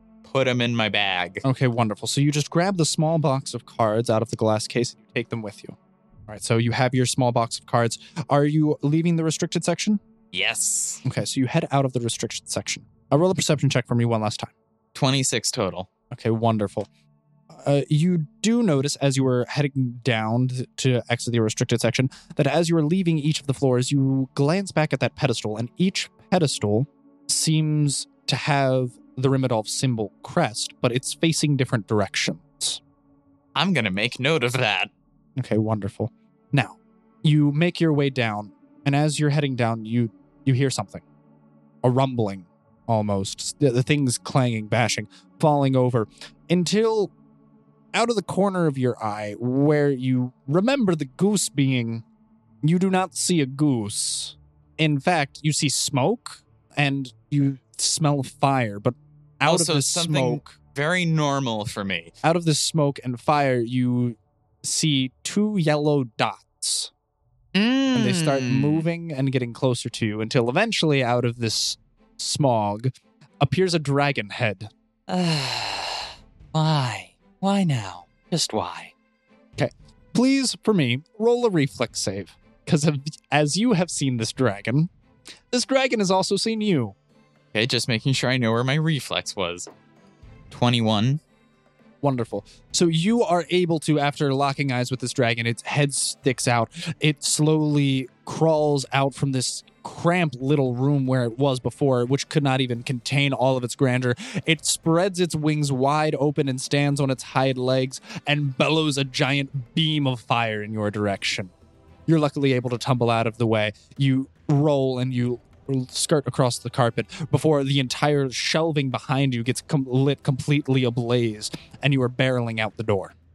put them in my bag. Okay, wonderful. So you just grab the small box of cards out of the glass case and you take them with you. All right, so you have your small box of cards. Are you leaving the restricted section? Yes, Okay, so you head out of the restricted section. I roll a perception check for me one last time. twenty six total. Okay, wonderful. Uh, you do notice as you were heading down th- to exit the restricted section that as you were leaving each of the floors, you glance back at that pedestal, and each pedestal seems to have the Rimadolf symbol crest, but it's facing different directions. I'm gonna make note of that. Okay, wonderful. Now, you make your way down, and as you're heading down, you you hear something. A rumbling almost. The, the thing's clanging, bashing, falling over until out of the corner of your eye where you remember the goose being you do not see a goose. In fact, you see smoke and you smell fire, but out Also, of the something- smoke Very normal for me. out of the smoke and fire, you see two yellow dots, and they start Mm. moving and getting closer to you until eventually, out of this smog, appears a dragon head. why? Why now? Just why? Please, for me, roll a reflex save, because as you have seen this dragon, this dragon has also seen you. Okay, just making sure I know where my reflex was. 21. Wonderful. So you are able to, after locking eyes with this dragon, its head sticks out. It slowly crawls out from this cramped little room where it was before, which could not even contain all of its grandeur. It spreads its wings wide open and stands on its hind legs and bellows a giant beam of fire in your direction. You're luckily able to tumble out of the way. You roll and you skirt across the carpet before the entire shelving behind you gets com- lit completely ablaze and you are barreling out the door.